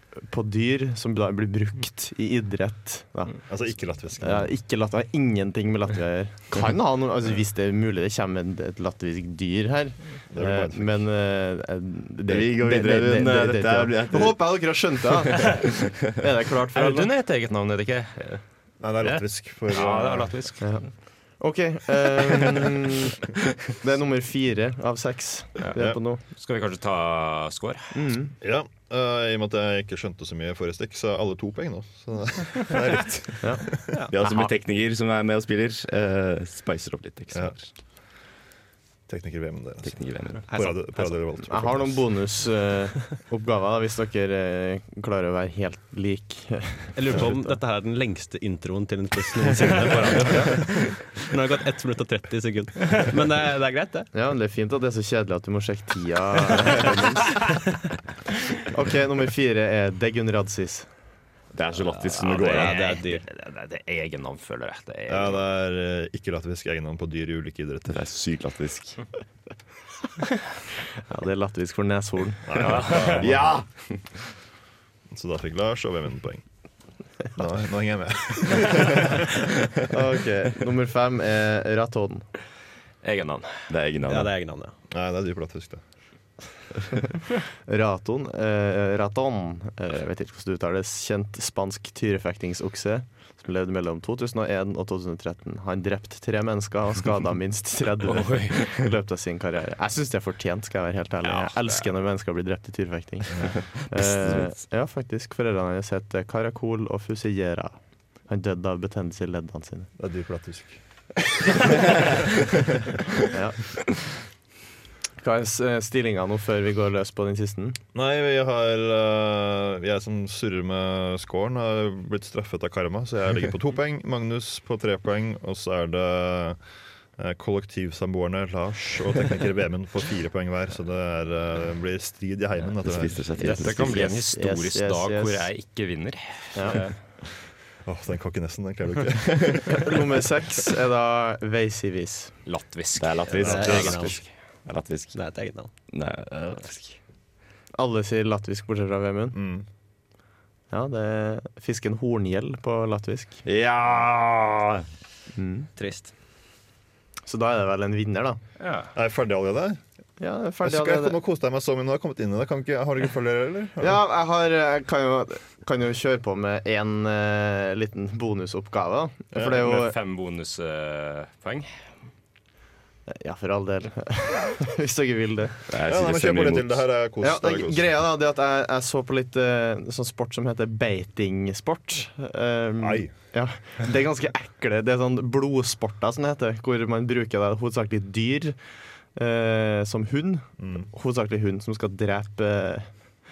på dyr som da blir brukt i idrett. Da. Altså ikke latvisk. Ja, ikke Latvia, har ingenting med Latvia å gjøre. Kan ha noe, altså Hvis det er mulig, det kommer en- et latvisk dyr her. Det er Eh, bare- Men eh, det, Vi går videre, Audun. Dette er- Jeg håper dere har skjønt det. da. Er det klart for alle? Audun er et eget navn, er det ikke? Nei, det er latvisk. For, Ja, det er latvisk. Ja. OK. ehm, det er nummer fire av seks vi er på nå. Skal vi kanskje ta score? Mm. Ja, eh, I og med at jeg ikke skjønte så mye forrige stikk, så er alle to poeng nå. Så det det er likt. Vi har også altså med tekniker som er med og spiller. Eh, spicer opp litt. Ikke Ja. sant? Tekniker-VM der. Altså. Tekniker er med. På radio, på radio Revolt. Jeg har noen bonusoppgaver hvis dere eh, klarer å være helt eh, like. Jeg lurer på om dette her er den lengste introen til en quiz noensinne. på radio. Nå har det gått 1 minutt og 30 sekunder. Men det, det er greit, det. Ja, men Det er fint at det er så kjedelig at du må sjekke tida. OK, nummer fire er Degun Radzis. Det er så latvisk som det går Ja, an. det er dyr. Det, det, det, det er egen navn, føler jeg. Det er Ja, det er eh, ikke latvisk egennavn på dyr i ulike idretter. Det er sykt latvisk. Ja, det er latvisk for neshorn. Ja! Så da fikk Lars og VM en poeng. Nå, nå henger jeg med. OK, Nummer fem er Raton. egen navn. Det er egen Ja, navn. det er egennavnet. Nei, det er dyr på latvisk, det. Raton, eh, Raton eh, jeg vet ikke hvordan det uttales, kjent spansk tyrefektingsokse som levde mellom 2001 og 2013. Han drepte tre mennesker og skada minst 30 Oi. i løpet av sin karriere. Jeg syns det er fortjent, skal jeg være helt ærlig. Jeg elsker når mennesker blir drept i tyrefekting. Eh, ja, faktisk. Foreldrene hans het Caracol og Fusillera. Han døde av betennelse i leddene sine. Det er dyp lattersk. ja. Hva er s- eh, stillinga nå før vi går løs på den siste? Nei, vi har eh, Jeg som surrer med scoren, har blitt straffet av karma, så jeg ligger på to poeng. Magnus på tre poeng, og så er det eh, kollektivsamboerne Lars og tekniker Vemund får fire poeng hver, så det er, eh, blir strid i heimen. dette her. Dette kan bli en historisk dag hvor jeg ikke vinner. Ja. Åh, den kokkenessen, den klarer du ikke. Nummer seks er da Veisivis. Latvisk. Det er latvisk. Det er eget navn. Det er latvisk. Det er et eget navn. Det er latvisk. Alle sier latvisk bortsett fra Vemund. Mm. Ja, det er fisken horngjell på latvisk. Ja! Trist. Så da er det vel en vinner, da. Er jeg ferdig allerede? Ja, det er Jeg ferdig skal- allerede. Nå koste jeg meg så mye. Nå har jeg kommet inn i det. Kan ikke, har du ikke følger, eller? Har du- Ja, jeg, har, jeg kan, jo, kan jo kjøre på med én eh, liten bonusoppgave. da. For det er jo Med fem bonuspoeng. Ja, for all del. Hvis dere vil det. Jeg Ja, synes jeg nei, men Kjør på stemmer litt til. imot. Det her er kos. Ja, det er kos. greia da, det er at jeg, jeg så på litt eh, sånn sport som heter beitingsport. Um, Nei. ja, det er ganske ekle. Det er sånn blodsporter som det heter, hvor man bruker da, hovedsakelig dyr eh, som hund. Mm. Hovedsakelig hund som skal drepe,